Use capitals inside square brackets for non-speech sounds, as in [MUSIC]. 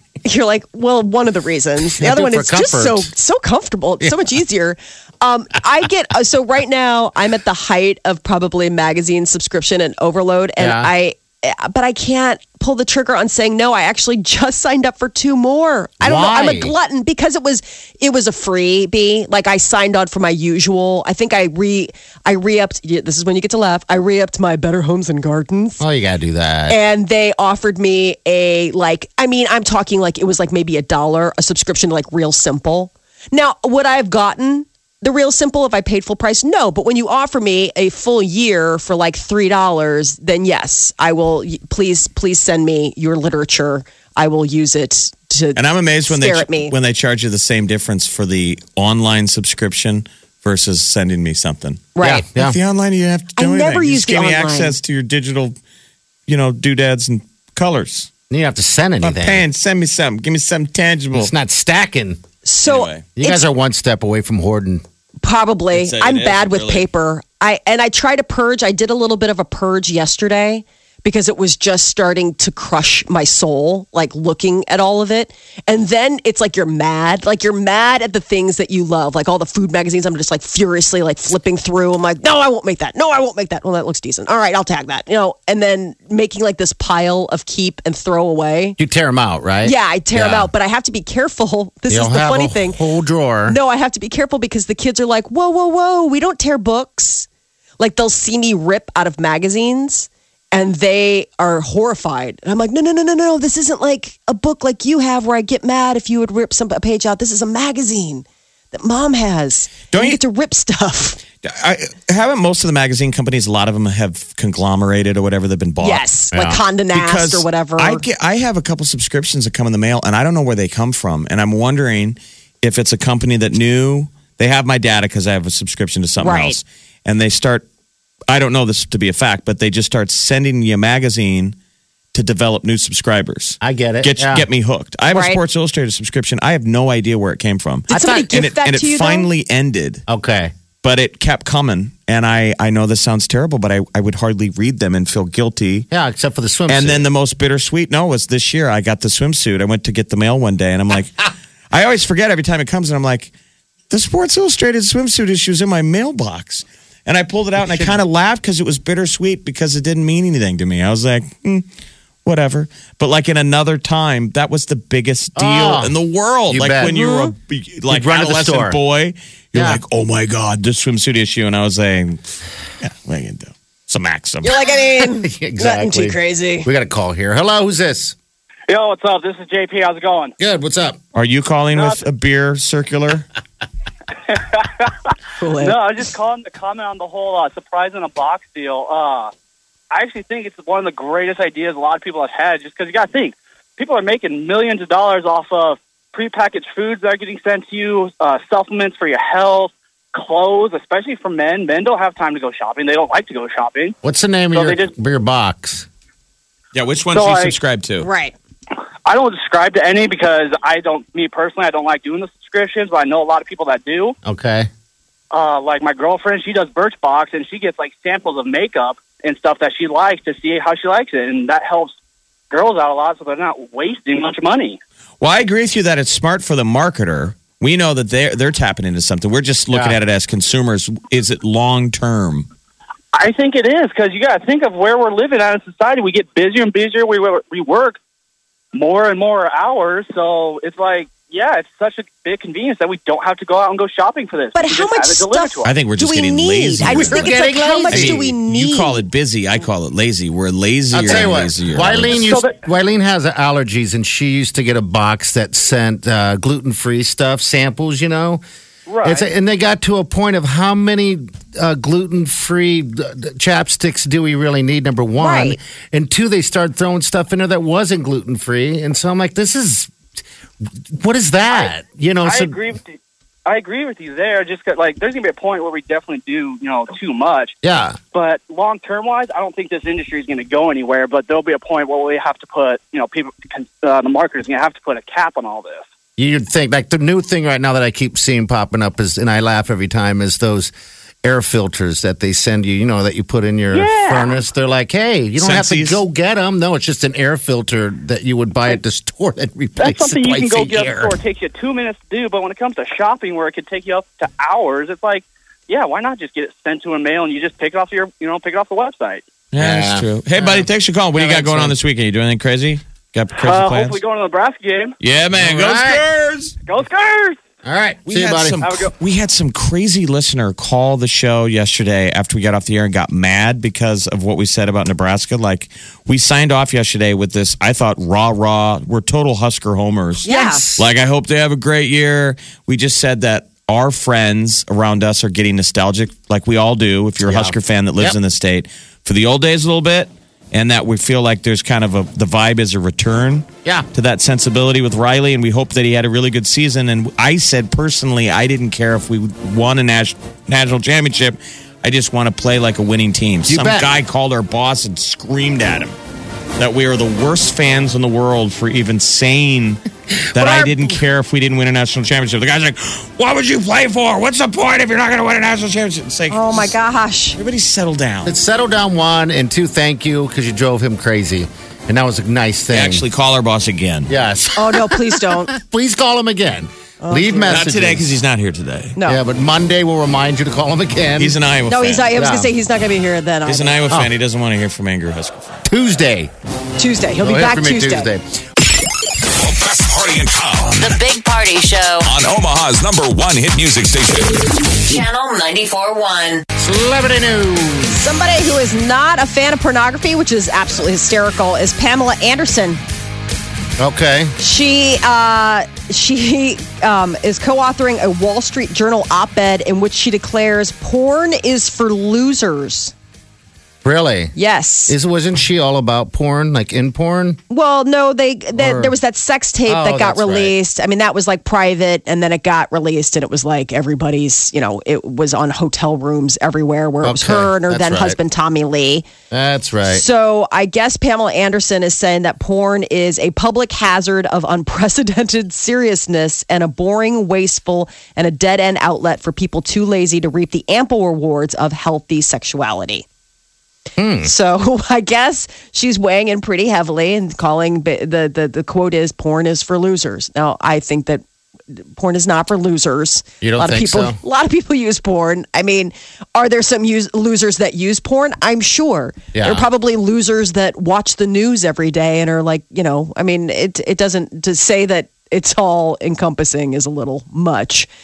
[LAUGHS] you're like, well, one of the reasons. The I other do one it for is just so comfort. so comfortable. It's so much easier. Um, I get uh, so right now I'm at the height of probably magazine subscription and overload, and Yeah. I uh, but I can't pull the trigger on saying no. I actually just signed up for two more. I don't know. I'm a Why? glutton because it was it was a freebie. Like I signed on for my usual. I think I re I re upped. This is when you get to laugh. I re upped my Better Homes and Gardens Oh, you got to do [LAUGHS] that. and they offered me a like i mean i'm talking like it was like maybe a dollar a subscription to like real simple now would i have gotten the real simple if i paid full price no but when you offer me a full year for like three dollars then yes i will please please send me your literature i will use it to And I'm amazed when stare they at me when they charge you the same difference for the online subscription versus sending me something. right Yeah. With the online, you have to I do anything. never you use just the give me online. access to your digital, you know, doodads and colors. You don't have to send I'm anything. paying. Send me something. Give me something tangible. It's not stacking. so Anyway. You guys are one step away from hoarding. probably It's- it i'm is, bad with really. paper i and i try to purge i did a little bit of a purge yesterday because it was just starting to crush my soul like looking at all of it and then it's like you're mad like you're mad at the things that you love like all the food magazines i'm just like furiously like flipping through i'm like no i won't make that no i won't make that well that looks decent all right i'll tag that you know and then making like this pile of keep and throw away You tear them out, right? yeah i tear them Yeah. out but i have to be careful this You is don't the have funny a thing Whole drawer. no, I have to be careful because the kids are like, whoa, whoa, whoa, we don't tear books. Like they'll see me rip out of magazines and they are horrified. And I'm like, no, no, no, no, no, this isn't like a book like you have where I get mad if you would rip some a page out. This is a magazine that mom has. Don't you you- get to rip stuff? I, haven't most of the magazine companies? A lot of them have conglomerated or whatever. They've been bought. Yes, like Condé Nast because or whatever. I get, I have a couple subscriptions that come in the mail, and I don't know where they come from. And I'm wondering if it's a company that knew they have my data because I have a subscription to something Right. else, and they start. I don't know this to be a fact, but they just start sending you a magazine to develop new subscribers. I get it. Get Yeah. get me hooked. I have Right. a Sports Illustrated subscription. I have no idea where it came from. Did somebody and gift it, that and it to you? though? finally ended Okay. but it kept coming. And I, I know this sounds terrible, but I, I would hardly read them and feel guilty. Yeah, except for the swimsuit. And then the most bittersweet no was this year I got the swimsuit. I went to get the mail one day and I'm [LAUGHS] like, I always forget every time it comes and I'm like, the Sports Illustrated swimsuit issue is in my mailbox. And I pulled it out and I kind of laughed because it was bittersweet because it didn't mean anything to me. I was like, hmm, whatever. But like in another time, that was the biggest deal Oh, in the world. you like bet. when you were a b- like You'd run to the adolescent store. boy, you're Yeah. like, oh my god, this swimsuit issue, and I was saying, yeah, what are you gonna do? It's a maxim. You're like, I [LAUGHS] mean, nothing [LAUGHS] exactly. too crazy. We got a call here. Hello, who's this? Yo, what's up? This is JP. How's it going? Good. What's up? Are you calling with a beer circular? Cool. No, I was just calling to comment on the whole uh, surprise in a box deal. Uh, I actually think it's one of the greatest ideas a lot of people have had just because you got to think. People are making millions of dollars off of prepackaged foods that are getting sent to you, uh, supplements for your health, clothes, especially for men. Men don't have time to go shopping. They don't like to go shopping. What's the name So of your, they just- your box? yeah, which ones So do you I- subscribe to? Right. I don't subscribe to any because I don't, me personally, I don't like doing the subscriptions, but I know a lot of people that do. Okay. uh, like my girlfriend, she does Birchbox, and she gets like samples of makeup and stuff that she likes to see how she likes it, and that helps girls out a lot, so they're not wasting much money. Well, I agree with you that it's smart for the marketer. We know that they're they're tapping into something. We're just looking Yeah. at it as consumers. Is it long term? I think it is because you got to think of where we're living at in society. We get busier and busier. We we work more and more hours, so it's like. Yeah, it's such a big convenience that we don't have to go out and go shopping for this. But We how just much have it delivered stuff- to us. I think we're Do just we getting need? lazy. I was thinking, it's like, how much I do mean, we need? You call it busy. I call it lazy. We're lazier. I'll tell you and what. lazier. Wileen, So used, that- Wileen has allergies, and she used to get a box that sent uh, gluten-free stuff samples. You know, Right. It's and they got to a point of how many uh, gluten-free uh, chapsticks do we really need? Number one, Right. and two, they started throwing stuff in there that wasn't gluten-free, and so I'm like, this is what is that? you know, I so agree with you. I agree with you there. Just 'cause, like there's gonna be a point where we definitely do you know too much. yeah, But long term wise, I don't think this industry is going to go anywhere. But there'll be a point where we have to put, you know, people, uh, the marketers going to have to put a cap on all this. you'd think like the new thing right now that I keep seeing popping up is, and I laugh every time is those. Air filters that they send you, you know, that you put in your Yeah. furnace. They're like, hey, you don't have Sensies. to go get them. No, it's just an air filter that you would buy at the store and replace That's something it you twice can go a get year. at the store. It takes you two minutes to do. But when it comes to shopping, where it could take you up to hours, it's like, yeah, why not just get it sent to a mail and you just pick it off your, you know, pick it off the website. Yeah, that's Yeah. true. Hey, buddy, thanks for calling. What do you Yeah, got going that's on this weekend? You doing anything crazy? Got crazy Uh, plans? hopefully, going to the Nebraska game. yeah, man. All Go right. Spurs! Go Scars! All right. We See you, had buddy. some Have a go- we had some crazy listener call the show yesterday after we got off the air and got mad because of what we said about Nebraska. Like we signed off yesterday with this. I thought rah rah. We're total Husker homers. Yes. Like I hope they have a great year. We just said that our friends around us are getting nostalgic, like we all do. If you're a Husker fan that lives Yep. in the state, for the old days a little bit, and that we feel like there's kind of a the vibe is a return Yeah. to that sensibility with Riley, and we hope that he had a really good season. And I said personally, I didn't care if we won a nas- national championship. I just want to play like a winning team. You Some bet. guy called our boss and screamed at him that we are the worst fans in the world for [LAUGHS] even saying that I didn't care if we didn't win a national championship. The guy's like, "What would you play for? What's the point if you're not going to win a national championship?" It's like, Oh my gosh. everybody settle down. Let's settle down one and two. Thank you because you drove him crazy, and that was a nice They thing. Actually, call our boss again. yes. [LAUGHS] Oh no, please don't. Please call him again. Oh, Leave Not messages. today because he's not here today. No. Yeah, but Monday we'll remind you to call him again. He's an Iowa. no, fan. he's not. I was Yeah. gonna say he's not gonna be here then. He's an either. Iowa fan. He doesn't want to hear from angry Husker fans. Tuesday. Tuesday. He'll be He'll hear back from me Tuesday. The best party in town The Big Party Show, on Omaha's number one hit music station. Channel 94.1. Celebrity news. Somebody who is not a fan of pornography, which is absolutely hysterical, is Pamela Anderson. Okay. She uh, she um, is co-authoring a Wall Street Journal op-ed in which she declares porn is for losers. Really? Yes. Is wasn't she all about porn, like in porn? well, no, they, they Or- there was that sex tape Oh, that got that's right. released. I mean, that was like private, and then it got released, and it was like everybody's. You know, it was on hotel rooms everywhere where it was Okay, her and her that's then right. husband Tommy Lee. That's right. So I guess Pamela Anderson is saying that porn is a public hazard of unprecedented [LAUGHS] seriousness and a boring, wasteful, and a dead end outlet for people too lazy to reap the ample rewards of healthy sexuality. Hmm. So [LAUGHS] I guess she's weighing in pretty heavily and calling ba- the, the the quote is porn is for losers. Now I think that porn is not for losers. You don't a lot think of people, so? A lot of people use porn. I mean, are there some use, losers that use porn? I'm sure. Yeah. There are probably losers that watch the news every day and are like, you know, I mean, it it doesn't to say that it's all encompassing is a little much.